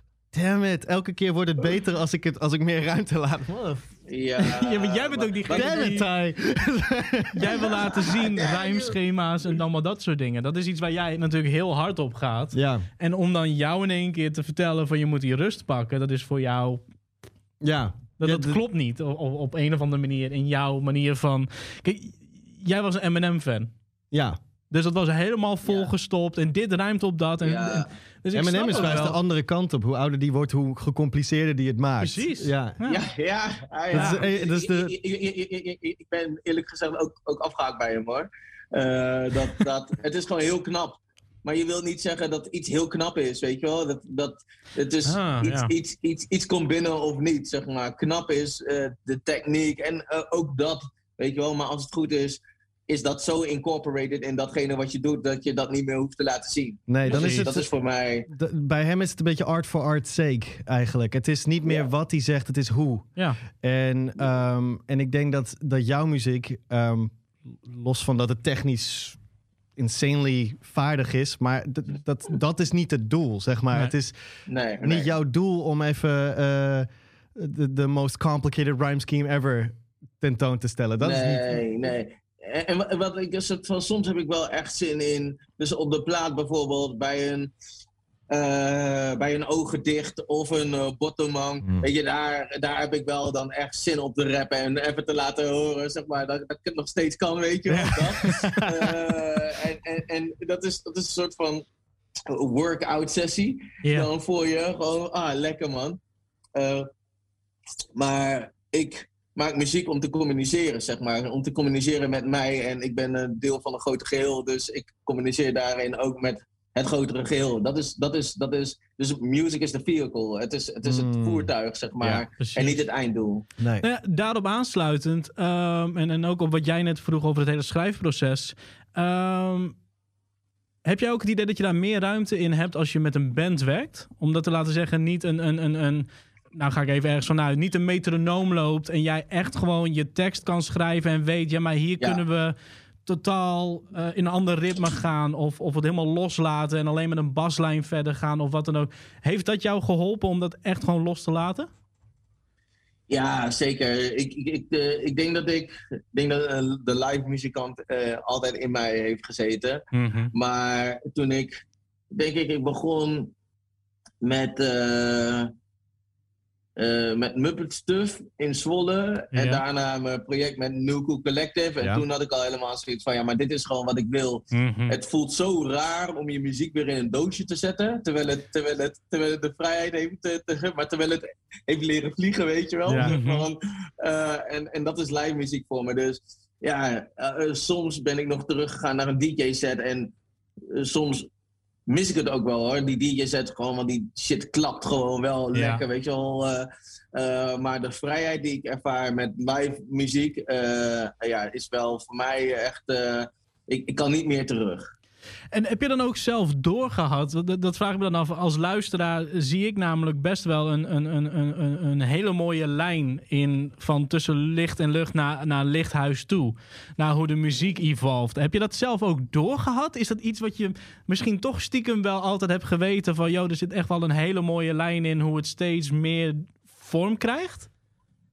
Damn it, elke keer wordt het beter als ik, het, als ik meer ruimte laat. Ja, Ja, maar jij bent ook die Damn it, Ty. Jij wil laten zien rijmschema's en allemaal dat soort dingen. Dat is iets waar jij natuurlijk heel hard op gaat. Ja, En om dan jou in één keer te vertellen van je moet die rust pakken, dat is voor jou ja. Dat, Ja, dat de- klopt niet op, op, een of andere manier in jouw manier van. Kijk, jij was een Eminem-fan. Ja, Dus dat was helemaal volgestopt en dit ruimt op dat. En, Ja. en- dus ik snap is juist de wel. andere kant op. Hoe ouder die wordt, hoe gecompliceerder die het maakt. Precies. Ja. Ja. Ja, ja, ah, ja. Dat is- eh, dat is de- Ik, ik- ik- ik- ik- ik ben eerlijk gezegd ook, ook afgehaakt bij hem hoor. Eh, dat, dat, het is gewoon heel knap. Maar je wil niet zeggen dat iets heel knap is, weet je wel? Dat, dat, het is Ah, iets, ja. iets, iets, iets komt binnen of niet, zeg maar. Knap is eh, de techniek en eh, ook dat, weet je wel. Maar als het goed is, is dat zo incorporated in datgene wat je doet, dat je dat niet meer hoeft te laten zien. Nee, dan is het... Dat is voor mij... bij hem is het een beetje art for art's sake, eigenlijk. Het is niet meer Ja. wat hij zegt, het is hoe. Ja. En, ehm, en ik denk dat, dat jouw muziek, ehm, los van dat het technisch insanely vaardig is, maar dat, dat is niet het doel, zeg maar. Nee. Het is Nee, niet jouw doel om even eh, de de most complicated rhyme scheme ever tentoon te stellen. Dat is niet... nee, nee. En, en wa- wat ik soort van, soms heb ik wel echt zin in. Dus op de plaat bijvoorbeeld bij een, eh, bij een ogen dicht of een uh, bottomang. Hmm. Weet je, daar, daar heb ik wel dan echt zin op te rappen en even te laten horen, zeg maar, dat, dat ik het nog steeds kan, weet je. Dat. Eh, en, en, en dat is, dat is een soort van workout sessie dan voor je. Gewoon, ah, lekker man. Eh, maar ik maak muziek om te communiceren, zeg maar. Om te communiceren met mij. En ik ben een deel van een groter geheel. Dus ik communiceer daarin ook met het grotere geheel. Dat is, dat is, dat is, dus music is the vehicle. Het is het, is het Mm. voertuig, zeg maar. Ja, en niet het einddoel. Nee. Nou ja, daarop aansluitend, ehm, en, en ook op wat jij net vroeg over het hele schrijfproces. ehm, heb jij ook het idee dat je daar meer ruimte in hebt als je met een band werkt? Om dat te laten zeggen, niet een, een, een, een nou ga ik even ergens vanuit, niet een metronoom loopt en jij echt gewoon je tekst kan schrijven en weet, ja, maar hier Ja. kunnen we totaal eh, in een ander ritme gaan of, of het helemaal loslaten en alleen met een baslijn verder gaan of wat dan ook. Heeft dat jou geholpen om dat echt gewoon los te laten? Ja, zeker. Ik, ik, ik, eh, ik denk dat ik, ik denk dat eh, de live muzikant altijd in mij heeft gezeten. Maar toen ik, denk ik, ik begon met, eh met Muppet Stuff in Zwolle. En Ja. daarna mijn project met New Cool Collective. En Ja. toen had ik al helemaal zoiets van, ja, maar dit is gewoon wat ik wil. Het voelt zo raar om je muziek weer in een doosje te zetten. Terwijl het, terwijl het, terwijl het de vrijheid heeft, te, te- maar terwijl het heeft leren vliegen, weet je wel. Ja. Van, eh, en, en dat is live muziek voor me. Dus ja, eh, soms ben ik nog teruggegaan naar een DJ-set. En soms mis ik het ook wel hoor. Die DJ-set gewoon, want die shit klapt gewoon wel Ja. lekker, weet je wel. eh, eh, maar de vrijheid die ik ervaar met live muziek, eh, ja, is wel voor mij echt. ik, ik kan niet meer terug. En heb je dan ook zelf doorgehad? Dat, dat vraag ik me dan af. Als luisteraar zie ik namelijk best wel een, een, een, een, een- een hele mooie lijn in van tussen licht en lucht naar, naar lichthuis toe. Naar hoe de muziek evolved. Heb je dat zelf ook doorgehad? Is dat iets wat je misschien toch stiekem wel altijd hebt geweten van, joh, er zit echt wel een hele mooie lijn in hoe het steeds meer vorm krijgt?